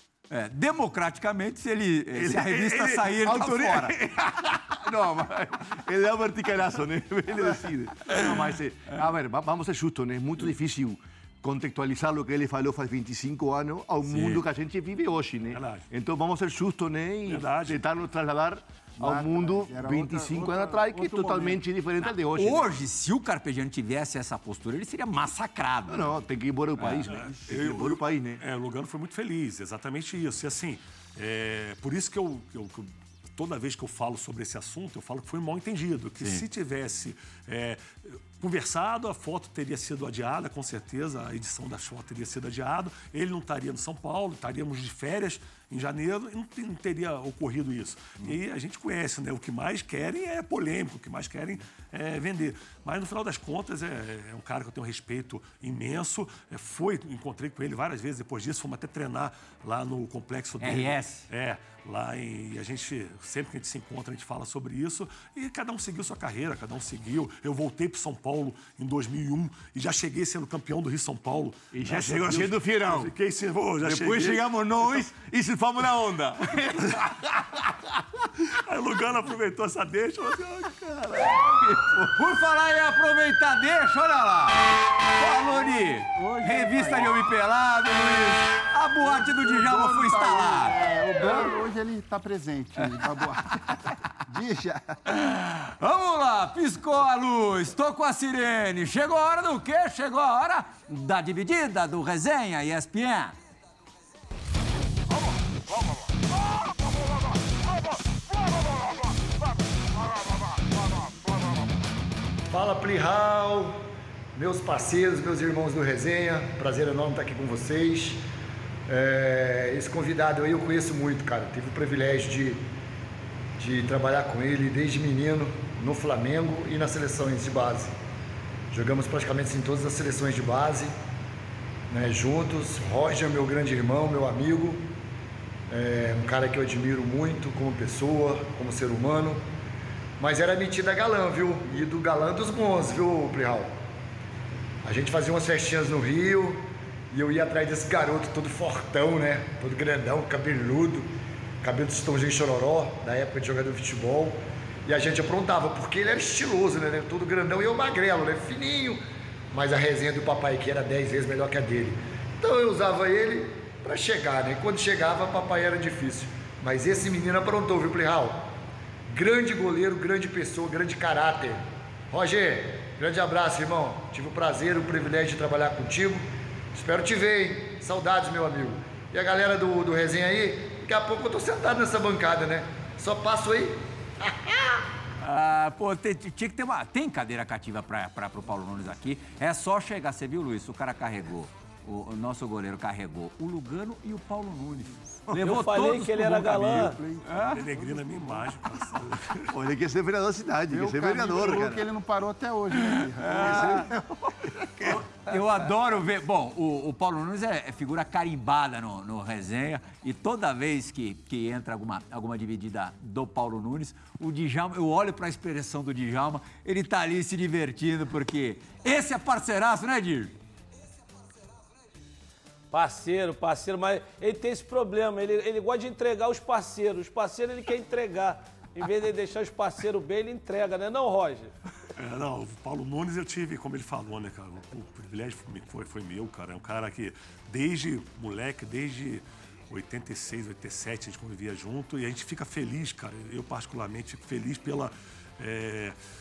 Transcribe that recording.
É, democraticamente, se, ele, ele se a revista ele, sair, ele tá fora. não, mas ele é um verticalaço, né? Ele decide. Não, mas, a ver, vamos ser justos, né? É muito difícil contextualizar o que ele falou faz 25 anos ao Sim. mundo que a gente vive hoje, né? Verdade. Então vamos ser justos, né? E Verdade. tentar nos trasladar ao mundo 25 outra, anos atrás, que é totalmente momento. diferente de hoje. Hoje, né? se o Carpegiani tivesse essa postura, ele seria massacrado. Não, não tem que ir embora do país, é, né? Tem que ir embora do país, né? É, o Lugano foi muito feliz, exatamente isso. E assim, é, por isso que eu, que eu, que eu toda vez que eu falo sobre esse assunto, eu falo que foi mal entendido. Que Sim. se tivesse é, conversado, a foto teria sido adiada, com certeza, a edição da foto teria sido adiada. Ele não estaria no São Paulo, estaríamos de férias em janeiro e não, teria ocorrido isso. Hum. E a gente conhece, né? O que mais querem é polêmico, o que mais querem é vender. Mas no final das contas é, é um cara que eu tenho um respeito imenso. É, foi, encontrei com ele várias vezes depois disso, fomos até treinar lá no complexo dele. RS. É, lá e a gente sempre que a gente se encontra a gente fala sobre isso e cada um seguiu sua carreira, cada um seguiu. Eu voltei para São Paulo em 2001 e já cheguei sendo campeão do Rio São Paulo. E já chegou cheio do Firão. Fiquei, oh, já Depois cheguei. chegamos nós e se fomos na onda. Aí o Lugano aproveitou essa deixa e falou assim, oh, cara. Por falar em aproveitar deixa, olha lá. Falou de revista de Homem Pelado, Luiz. A boate do Djalma foi tá instalada. É, o dono hoje ele está presente na boate. Dija. Vamos lá, piscou a luz, tocou a sirene. Chegou a hora do quê? Chegou a hora da dividida do Resenha ESPN. Fala Plihal, meus parceiros, meus irmãos do Resenha, prazer enorme estar aqui com vocês. É, esse convidado aí eu conheço muito, cara. Tive o privilégio de, de trabalhar com ele desde menino no Flamengo e nas seleções de base. Jogamos praticamente em todas as seleções de base, né, juntos. Roger, meu grande irmão, meu amigo, é um cara que eu admiro muito como pessoa, como ser humano. Mas era metido a galã, viu? E do galã dos bons, viu, Plihal? A gente fazia umas festinhas no Rio, e eu ia atrás desse garoto todo fortão, né? Todo grandão, cabeludo, cabelo de estãozinho chororó, da época de jogador de futebol. E a gente aprontava, porque ele era estiloso, né? Todo grandão e eu magrelo, né? Fininho. Mas a resenha do papai aqui era dez vezes melhor que a dele. Então eu usava ele para chegar, né? E quando chegava, papai era difícil. Mas esse menino aprontou, viu, Plihal? Grande goleiro, grande pessoa, grande caráter. Roger, grande abraço, irmão. Tive o prazer, o privilégio de trabalhar contigo. Espero te ver, hein? Saudades, meu amigo. E a galera do, do resenha aí, daqui a pouco eu tô sentado nessa bancada, né? Só passo aí. Ah, pô, tinha que ter uma. Tem cadeira cativa para o Paulo Nunes aqui. É só chegar. Você viu, Luiz? O cara carregou. O, o nosso goleiro carregou o Lugano e o Paulo Nunes. Levou eu falei que ele era galã. É? Peregrina a minha imagem. Pô, ele quer ser vereador da cidade, quer ser vereador, cara. que ele não parou até hoje, né? É. Eu adoro ver. Bom, o, o Paulo Nunes é, é, figura carimbada no, no resenha e toda vez que, que entra alguma, alguma dividida do Paulo Nunes, o Djalma, eu olho para a expressão do Djalma, ele tá ali se divertindo porque esse é parceiraço, né, Dir? Parceiro, parceiro, mas ele tem esse problema, ele, ele gosta de entregar os parceiros. Os parceiros ele quer entregar. Em vez de deixar os parceiros bem, ele entrega, né? Não, Roger? É, não, o Paulo Nunes eu tive, como ele falou, né, cara? O, privilégio foi, foi meu, cara. É um cara que, desde moleque, desde 86, 87, a gente convivia junto e a gente fica feliz, cara. Eu, particularmente, fico feliz pela. É,